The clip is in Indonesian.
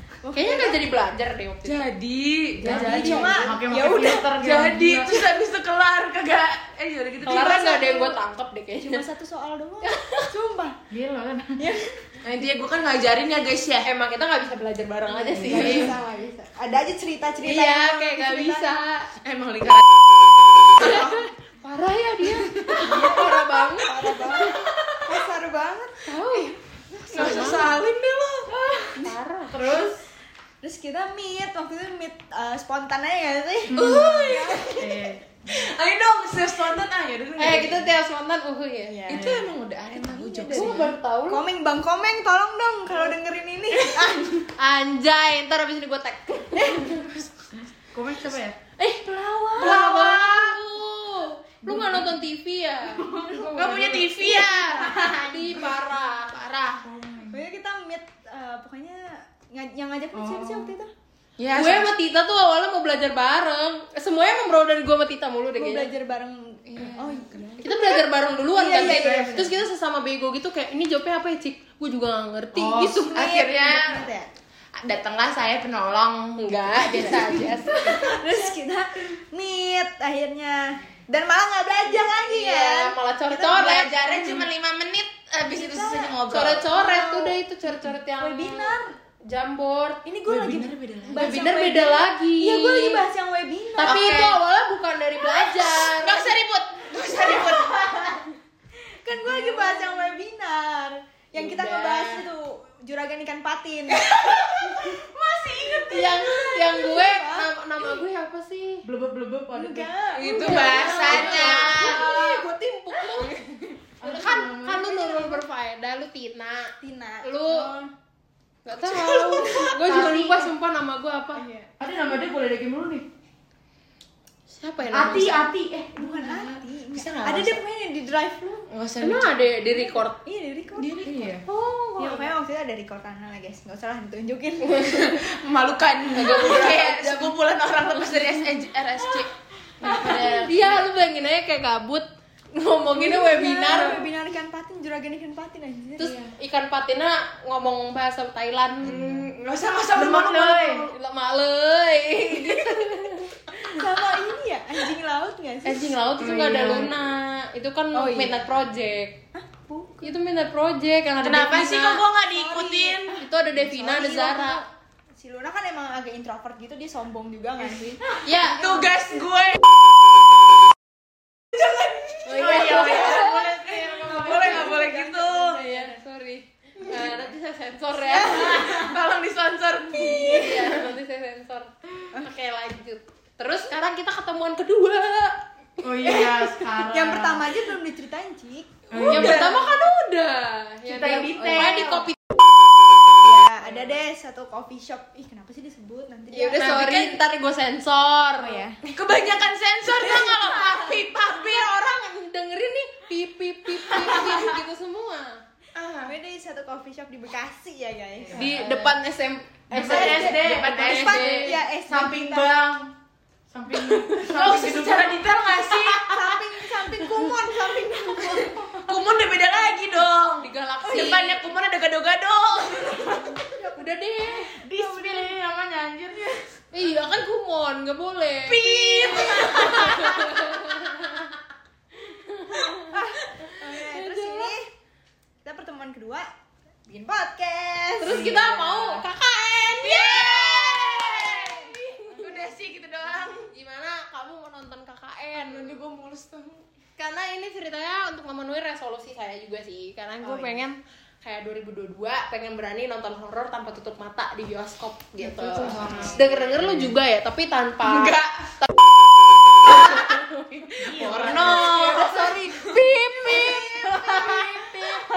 Kayaknya nggak jadi belajar deh waktu itu. Jadi, jadi cuma ya udah Iya, jadi terus habis itu kelar kagak eh ya udah gitu Kelara tiba nggak ada satu. yang gue tangkap deh kayaknya. cuma satu soal doang sumpah Gila kan. Iya. Nah, intinya gue kan ngajarin ya guys ya. Iya, Emang kita nggak bisa belajar bareng aja sih. Gak bisa, gak bisa. Ada aja cerita-cerita Iya, yang kayak nggak cerita- bisa. Emang lingkaran. Parah ya dia. Iya, Dia parah banget. Parah banget. Kasar banget. Tahu. Eh, Nggak usah saling deh lo. Parah. Terus Terus kita meet, waktu itu meet eh, spontan aja gak sih? Hmm. eh Ayo dong, serius tonton ah ya udah. Eh kita tiap semantan uhu ya. Iya. itu emang udah ada tahu jokes. Gue baru tahu Eh, loh. Komeng Bang Komeng, tolong dong kalau dengerin ini. Ah, Anjay, ntar abis ini gue tag. komen siapa ya? Eh, pelawak. Pelawak. Lu nggak nonton TV ya? Gak punya TV ya. Di parah, parah. pokoknya kita meet eh, pokoknya nga- yang ngajak meet siapa sih Oh. waktu itu? Ya, gue sama Tita tuh awalnya mau belajar bareng. Semuanya membrol dari gue sama Tita mulu deh Mau kayaknya. belajar bareng. Oh, iya. Kita belajar bareng duluan Iya, kan iya, Cik? iya, Terus kita sesama bego gitu kayak ini jawabnya apa ya Cik? Gue juga gak ngerti Oh, gitu. Iya. akhirnya Meet ya? datanglah saya penolong. Enggak, biasa aja sih. Terus kita meet akhirnya. Dan malah nggak belajar lagi ya. Iya, malah coret-coret. Belajarnya cuma 5 menit habis itu sih ngobrol. Coret-coret udah itu coret-coret yang Webinar. jambor. Ini gue lagi bahas yang Webinar beda lagi. Iya, gue lagi bahas yang webinar. Tapi Oke. itu awalnya bukan dari belajar. Gak usah ribut. Gak usah ribut. kan gue lagi bahas yang webinar yang kita Udah. ngebahas itu juragan ikan patin masih inget yang yang gue nama, nama gue apa sih? Blebeb-blebeb ada tuh. enggak itu bahasanya. Ih, gue timpuk lu. kan kan lu Nurul berfaedah, lu Tina. Tina Lu Gak tahu. Gue juga lupa sumpah nama gue apa. Ada nama dia boleh dekin dulu nih. Siapa ya namanya? Ati, Ati, eh bukan hati Bisa nggak ada dia pokoknya di drive lu Gak usah Emang ada ya di record? iya di record Iya. Oh. ya pokoknya waktu itu ada recordannya lah guys nggak usah lah ditunjukin memalukan kayak sekumpulan orang lepas dari SJ RSC daripada Iya, lu bayangin aja kayak kabut ngomonginnya Nah, webinar. webinar ikan patin juragan ikan patin Iya. aja Terus ikan patina ngomong bahasa Thailand. nggak usah nggak usah Lemak doi. bermalu-malu. Lemak leuy. sama ini ya anjing laut nggak sih Anjing Eh, laut itu nggak ada Iya. Luna. Itu kan Oh, iya. minat project. Hah, bu Itu minat project yang ada kenapa Devina. sih kok gue nggak diikutin Itu ada Devina, ada Sorry, Zara. waktu itu si Luna kan emang agak introvert gitu dia sombong juga nggak sih Ya, tugas gue Oh, iya. nggak boleh nggak boleh gitu Oh, iya, sorry. Eh, nanti saya sensor ya. tolong disponsor Iya, nanti saya sensor. Oke, lanjut. Terus sekarang kita ketemuan kedua. Oh iya Eh, sekarang. Oh, iya. Yang pertama aja belum diceritain, Cik. Yang pertama kan udah. Cerita yang dia- detail. pokoknya di kopi. Ya, ada deh satu coffee shop. Ih, kenapa sih disebut? Nanti Ya dia udah Nanti sorry, kan- ntar gue sensor. ya, Oh ya. Kebanyakan sensor dong kalau papi papi. Biar orang dengerin nih pip pip pip pip, pip, gitu semua. Gue di Ah, satu coffee shop di Bekasi ya, guys. Di depan SM Depan SD, depan depan SD. Depan, ya, SD Eh, samping kita. bang. Samping. Gak samping usah gedung secara bang. detail gak sih? samping samping kumon samping kumon Kumon udah beda lagi dong. Di galaksi. Oh, Depannya kumon ada gado-gado. Udah deh. Dispil ini namanya anjir. Iya kan kumon, nggak boleh. Pip. Oke, terus ini kita pertemuan kedua bikin podcast Iya. Terus kita Iya. mau KKN. Udah sih gitu doang. Gimana kamu menonton KKN? Udah gue mulus tuh. Karena ini ceritanya untuk memenuhi resolusi saya juga sih. Karena gue Oh, iya. pengen kayak 2022 pengen berani nonton horor tanpa tutup mata di bioskop gitu. Denger-denger lu juga ya, tapi tanpa Enggak. porno. oh, Sorry, gitu. pip pip.